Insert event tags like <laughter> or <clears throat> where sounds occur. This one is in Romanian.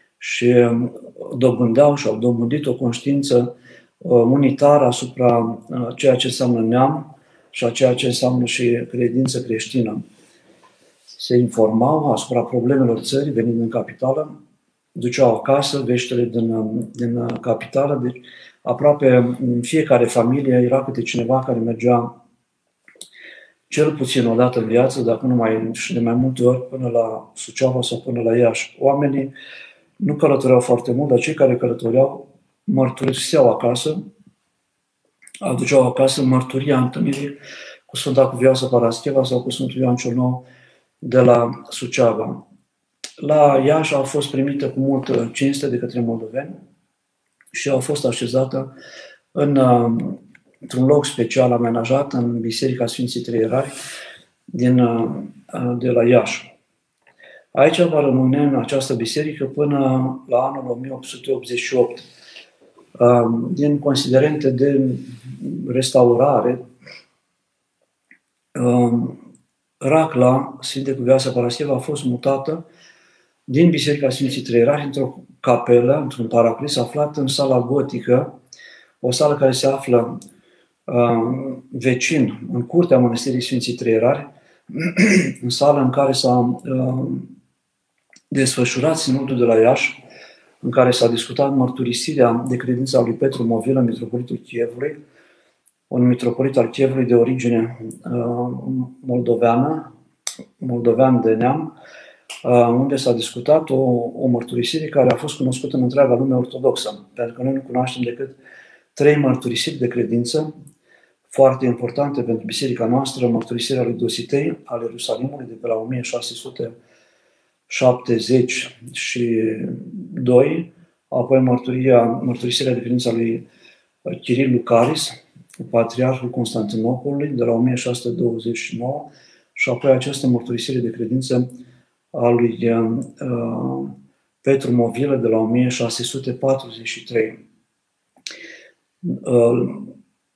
și um, dobândeau și au dobândit o conștiință Uh, unitar asupra uh, ceea ce înseamnă neam și a ceea ce înseamnă și credință creștină. Se informau asupra problemelor țării venind în capitală, duceau acasă veștile din, uh, din capitală, deci aproape în fiecare familie era câte cineva care mergea cel puțin o dată în viață, dacă nu mai și de mai multe ori, până la Suceava sau până la Iași. Oamenii nu călătoreau foarte mult, dar cei care călătoreau mărturiseau acasă, aduceau acasă mărturia întâlnirii cu Sfânta Cuvioasă Parascheva sau cu Sfântul Ioan cel Nou de la Suceava. La Iași au fost primite cu multă cinste de către moldoveni și au fost așezată în, într-un loc special amenajat în Biserica Sfinții Trei Erari din, de la Iași. Aici va rămâne în această biserică până la anul 1888 din considerente de restaurare, Racla, Sfinte Cuvioasa Parascheva, a fost mutată din Biserica Sfinții Trei într-o capelă, într-un paraclis aflat în sala gotică, o sală care se află uh, vecin, în curtea Mănăstirii Sfinții Trei <clears throat> în sală în care s-a uh, desfășurat Sinodul de la Iași, în care s-a discutat mărturisirea de credință a lui Petru Movilă, mitropolitul Chievului, un mitropolit al Chievului de origine uh, moldoveană, moldovean de neam, uh, unde s-a discutat o, o mărturisire care a fost cunoscută în întreaga lume ortodoxă, pentru că noi nu cunoaștem decât trei mărturisiri de credință foarte importante pentru biserica noastră, mărturisirea lui Dositei al Ierusalimului de pe la 1600 72, apoi mărturia, mărturisirea de credință a lui Chiril Lucaris, patriarhul Constantinopolului, de la 1629, și apoi această mărturisire de credință a lui uh, Petru Movilă de la 1643. Uh,